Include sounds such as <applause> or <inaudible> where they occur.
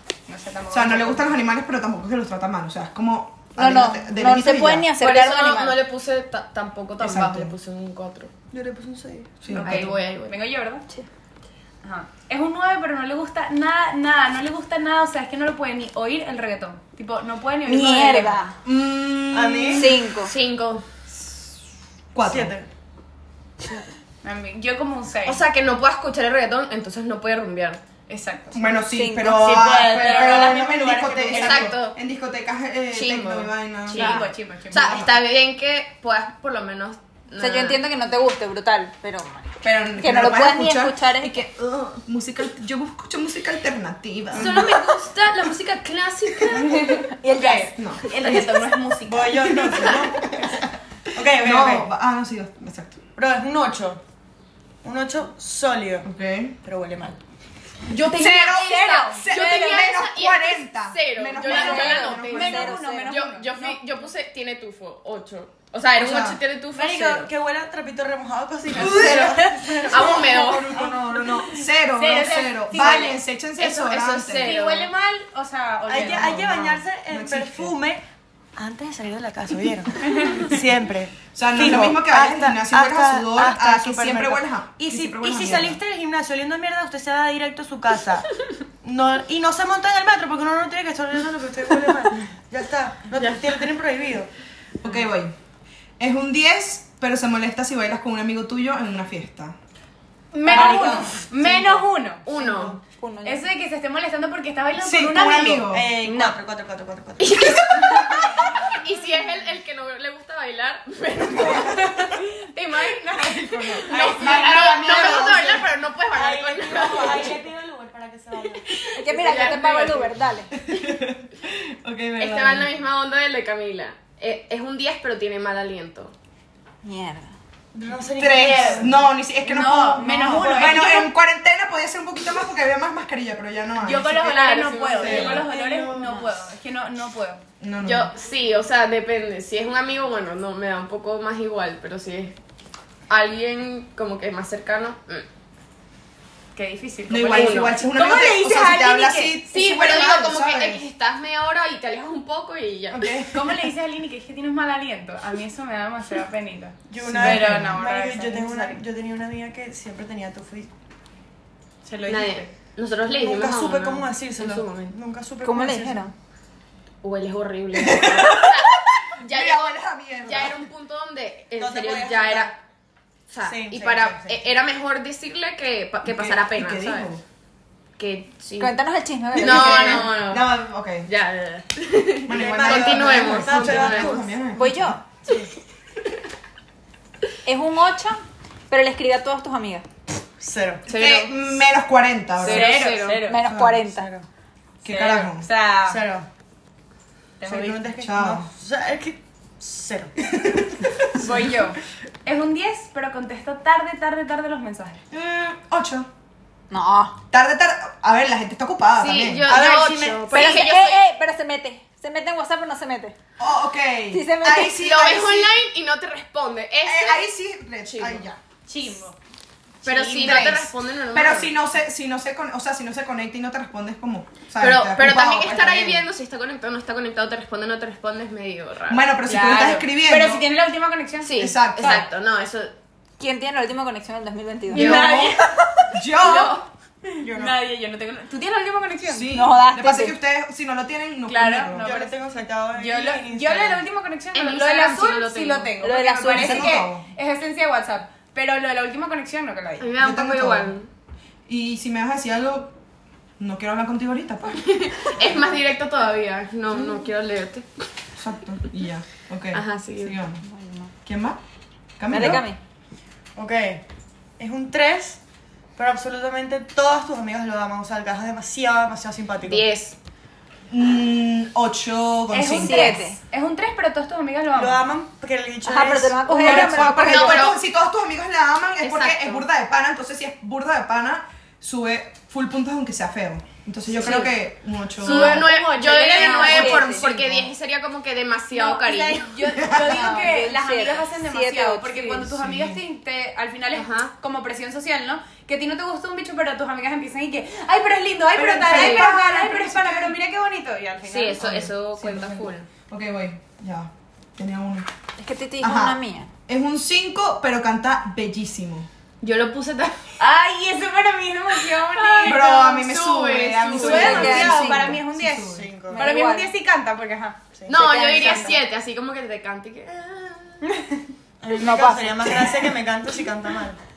No sé, tampoco. O sea, no le gustan los animales, pero tampoco es que los trata mal. O sea, es como. No, no. aléjate, de No lejito se y pueden ni ya. Por acercar a eso un no, no animal. le puse ta- tampoco tan Exacto. bajo, le puse un 4. Yo le puse un 6. Sí, Ahí ok. voy, ahí voy. Vengo yo, ¿verdad? Sí. Ajá. Es un 9, pero no le gusta nada, nada, no le gusta nada, o sea, es que no lo puede ni oír el reggaetón. Tipo, no puede ni oír Mierda. Mm, A mí. Cinco. 5. Cuatro. 7. A mí- Yo como un 6. O sea, que no pueda escuchar el reggaetón, entonces no puede rumbear. exacto. Bueno, sí, Cinco. pero. Sí, ah, puede, pero no en los no mismos en lugares que discotecas. tú. Exacto. En discotecas, eh, Chimbo. techno y vaina. Chimbo. Chimbo, chimbo, chimbo. O sea, está bien que puedas por lo menos O sea, yo entiendo que no te guste, brutal, pero... Pero Que no lo puedas puedas ni escuchar es- Y que, "Ugh, música, al- yo escucho música alternativa. Solo me gusta la música clásica. Y el jazz. No. El reggaetón no es música. Voy yo entonces, ¿no? Ok, ok, No, ok. va- ah, no, sí, exacto. Bro, es un 8. Un 8 sólido. Ok. Pero huele mal. Yo tenía esa, cero, yo tenía menos esa y esta es 40. cero. Menos Yo la cuarenta, anoté, la menos anoté. cuarenta. Menos uno, menos Yo, yo, fui, yo puse tiene tufo, 8. O sea, era O un sea, 8 tiene tufo. Marico, cero. que huele a trapito remojado cocina. A húmedo. No, no, no, no. Cero, Cero, no, cero. cero. Sí, Váyanse, échense Eso- eso es desodorante. cero. Si huele mal, o sea, Hay que, olvídalo. hay que bañarse no, no en existe. perfume antes de salir de la casa, <laughs> ¿vieron? Siempre. O sea, no es lo Fijo, mismo que vayas al gimnasio y huelas a sudor hasta a el que siempre supermercado. hueles a- Y que si, siempre hueles y a si mierda. saliste del gimnasio oliendo a mierda, usted se va directo a su casa. No, y no se monta en el metro porque uno no tiene que estar oliendo lo que usted huele mal. Ya está. No, Te lo tienen prohibido. Ok, voy. Es un 10, pero se molesta si bailas con un amigo tuyo en una fiesta. Menos Marico, uno. Menos uno. Uno. Uno, ya. Eso de que se esté molestando porque está bailando Sí, con un con un amigo. amigo. Eh, No. 4, 4, 4, 4, <laughs> 4. Y si es el, el que no le gusta bailar, <laughs> pero ¿Te imaginas? no, no, no me gusta bailar, pero no puedes bailar con él. Ahí le pido el Uber para que se vaya. Es que mira, yo te pago el Uber, dale. Ok, verdad. Este va en la misma onda del de Camila. Eh, es un 10, pero tiene mal aliento. Mierda. No sé ni Tres. No, ni si- es que no, No, puedo. menos uno. Bueno, Es que yo- en cuarentena podía ser un poquito más porque había más mascarilla, pero ya no hay. Yo con los olores sí, claro, no sí, puedo. sí. Yo con los Ay, olores no. no puedo. Es que no, no puedo. No, no. Yo, sí, o sea, depende. Si es un amigo, bueno, no, me da un poco más igual, pero si es alguien como que más cercano, mm. Qué difícil. No, ¿cómo igual, le digo? igual, si es un ¿Cómo amigo le te, o dices sea, a si te alguien habla que- así, Sí, súper pero digo, mal, como que ¿sabes? eh, estás media hora y te alejas un poco y ya. ¿Cómo le dices a Lini que es que tienes mal aliento? A mí eso me da demasiada penita. Yo Sí, una vez, pero no, marico, no, yo, eso tengo no una, sale. yo tenía una amiga que siempre tenía tufo y Se lo Nadie. dijiste. Nosotros le dijimos. nunca a supe una- cómo en su decírselo. momento. Nunca supe ¿Cómo le decírselo. dijeron? Hueles horrible. O sea, ya, Mira, llegó- hueles a mierda. ya era un punto donde en No te serio podías ya sentar. era. O sea, Sí, y sí, para sí, sí. e- era mejor decirle que, pa- ¿Y que qué- pasara y pena, qué ¿sabes? dijo? Que sí. Cuéntanos el chisme, bebé. No, Ok. no, no. No, ok. Ya, ya, ya. Bueno, igual Vale, vale, Continuemos, vale. continuemos. Tú también. También. Voy yo. Es un 8, pero le escribe a todas tus amigas. Cero. Eh, Cero. menos 40, bro. Cero, Cero, cero. Menos 40. Cero. ¿Qué Cero. carajo? O sea, Ah, Cero. te O sea, jodiste. no te- es que- Chao. no, o sea, es que cero. Voy yo. Es un 10, pero contesto tarde, tarde, tarde los mensajes. 8. No. Tarde, tarde. A ver, la gente está ocupada Sí, también. yo, A ver, yo si me- ocho, Pero, pero es se, que yo eh, soy- eh, pero se mete. Se mete en WhatsApp, pero no se mete. Oh, ok. Sí, se me- ahí sí, lo ahí ves sí. online y no te responde. Eh, Ese- ahí sí, red. Chivo. Ahí ya. Chimbo. pero sí, si no te tres. responde normal. Pero si no se, si no se, con- o sea, si no se conecta y no te respondes como, ¿sabes? Pero, Está pero ocupado, también estar está ahí bien. viendo si está conectado o no está conectado, te responde o no te responde es medio raro. Bueno, pero si tú lo estás escribiendo. Pero si tiene la última conexión, sí, exacto. exacto. Exacto, no, eso. ¿Quién tiene la última conexión del 2022? Yo. Nadie. <laughs> Yo. Yo no. Nadie, yo no tengo. ¿Tú tienes la última conexión? Sí. No jodas, Lo que pasa es Titi. que ustedes, si no lo tienen, no Claro, pueden verlo. no. Yo lo tengo sacado en Yo lo, yo lo de Instagram. la última conexión, En no, lo del Instagram sí azul no lo sí tengo. lo tengo. Lo del porque azul, me parece ese no. que es esencia de WhatsApp. Pero lo de la última conexión no que lo A mí hay. me da Yo un tengo poco todo. igual. Y si me vas a decir algo, no quiero hablar contigo <laughs> ahorita, pues. Es más directo todavía. No, no quiero leerte. Exacto. Y ya. Ok. Ajá, sí. Sigamos. Ay, no. ¿Quién va? Camilo. Dale, Cami. Ok. Es un 3, pero absolutamente todos tus amigos lo aman. O sea, el gajo es demasiado, demasiado simpático. 10. Mm, 8 con Es un 5. siete. 3. Es un 3, pero todas tus amigas lo Lo aman. aman porque el dicho Ajá, pero es... te lo van a coger. Pero, me lo van a por coger. ejemplo, pero- todos- si todos tus amigos la aman es porque Exacto. es burda de pana, entonces si es burda de pana, sube full puntos aunque sea feo. Entonces yo Sí. creo que un 8. Sube un nueve- ocho, Yo yo diría le doy un 9 siete. porque 10 sería como que demasiado No, o sea, <laughs> cariño. yo, yo digo No, que yo las siete, amigas hacen siete, demasiado. ocho, porque sí, cuando tus sí. amigas te, te- al final es Ajá. como presión social, ¿no? Que a ti no te gusta un bicho, pero tus amigas empiezan y que, ay, pero es lindo, ay, pero, Pero tal, sí. ay, pero es pana, ay, Pero pero es sí pana, que- pero mira qué bonito. Y al final. Sí, eso, Obvio, eso sí, cuenta lo sé. full. Ok, voy. Ya. Tenía uno. Es que Titi dijo Ajá. una mía. Es un 5, pero canta bellísimo. Yo lo puse también. Ay, eso para mí es demasiado bonito. Bro, a mí me sube, sube, a mí me sube. Sube sube. demasiado, sí, para mí es un sí, 10. sube. Cinco. Para mí es un Igual. 10 y canta, porque ajá. <laughs> No, Se yo queda diría exacto. 7, así como que te cante y que. ah. A mí me No causaría más gracia que me cante si canta mal.